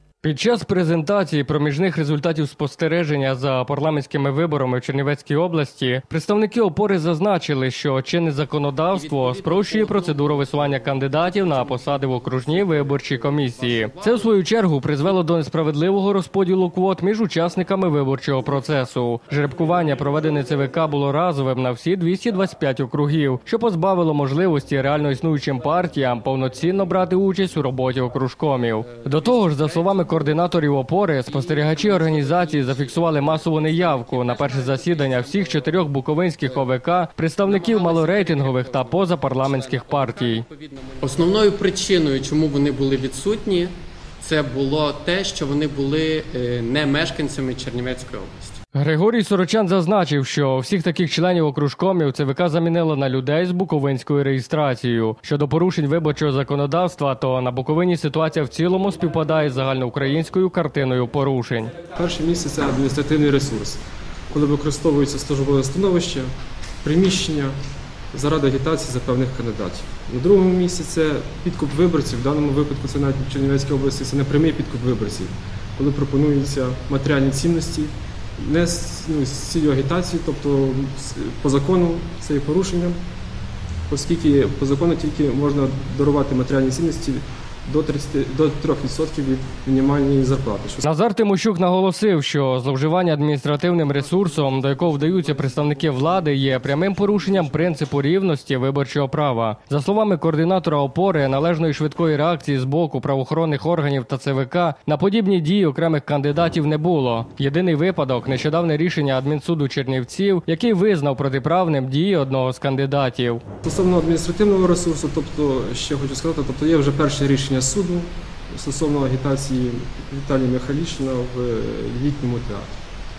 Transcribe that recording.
Під час презентації проміжних результатів спостереження за парламентськими виборами в Чернівецькій області представники опори зазначили, що чинне законодавство спрощує процедуру висування кандидатів на посади в окружній виборчій комісії. Це в свою чергу призвело до несправедливого розподілу квот між учасниками виборчого процесу. Жеребкування проведене ЦВК було разовим на всі 225 округів, що позбавило можливості реально існуючим партіям повноцінно брати участь у роботі окружкомів. До того ж, за словами координаторів опори, спостерігачі організації зафіксували масову неявку на перше засідання всіх чотирьох буковинських ОВК, представників малорейтингових та позапарламентських партій. Основною причиною, чому вони були відсутні, це було те, що вони були е, не мешканцями Чернівецької області. Григорій Сорочан зазначив, що всіх таких членів окружкомів ЦВК замінило на людей з буковинською реєстрацією. Щодо порушень виборчого законодавства, то на Буковині ситуація в цілому співпадає з загальноукраїнською картиною порушень. Перше місце це адміністративний ресурс, коли використовується службове становище, приміщення заради агітації за певних кандидатів. На другому місці це підкуп виборців. В даному випадку це навіть в Чернівецькій області це не прямий підкуп виборців, коли пропонуються матеріальні цінності не ну, з цілею агітації, тобто по закону це є порушенням, оскільки по закону тільки можна дарувати матеріальні цінності до 30, до 3% від мінімальної зарплати. Назар Тимощук наголосив, що зловживання адміністративним ресурсом, до якого вдаються представники влади, є прямим порушенням принципу рівності виборчого права. За словами координатора опори, належної швидкої реакції з боку правоохоронних органів та ЦВК на подібні дії окремих кандидатів не було. Єдиний випадок нещодавне рішення адмінсуду Чернівців, який визнав протиправним дії одного з кандидатів. Стосовно адміністративного ресурсу, тобто ще хочу сказати, тобто є вже перше рішення суду стосовно агітації Віталія Михайлішина в е, літньому театрі.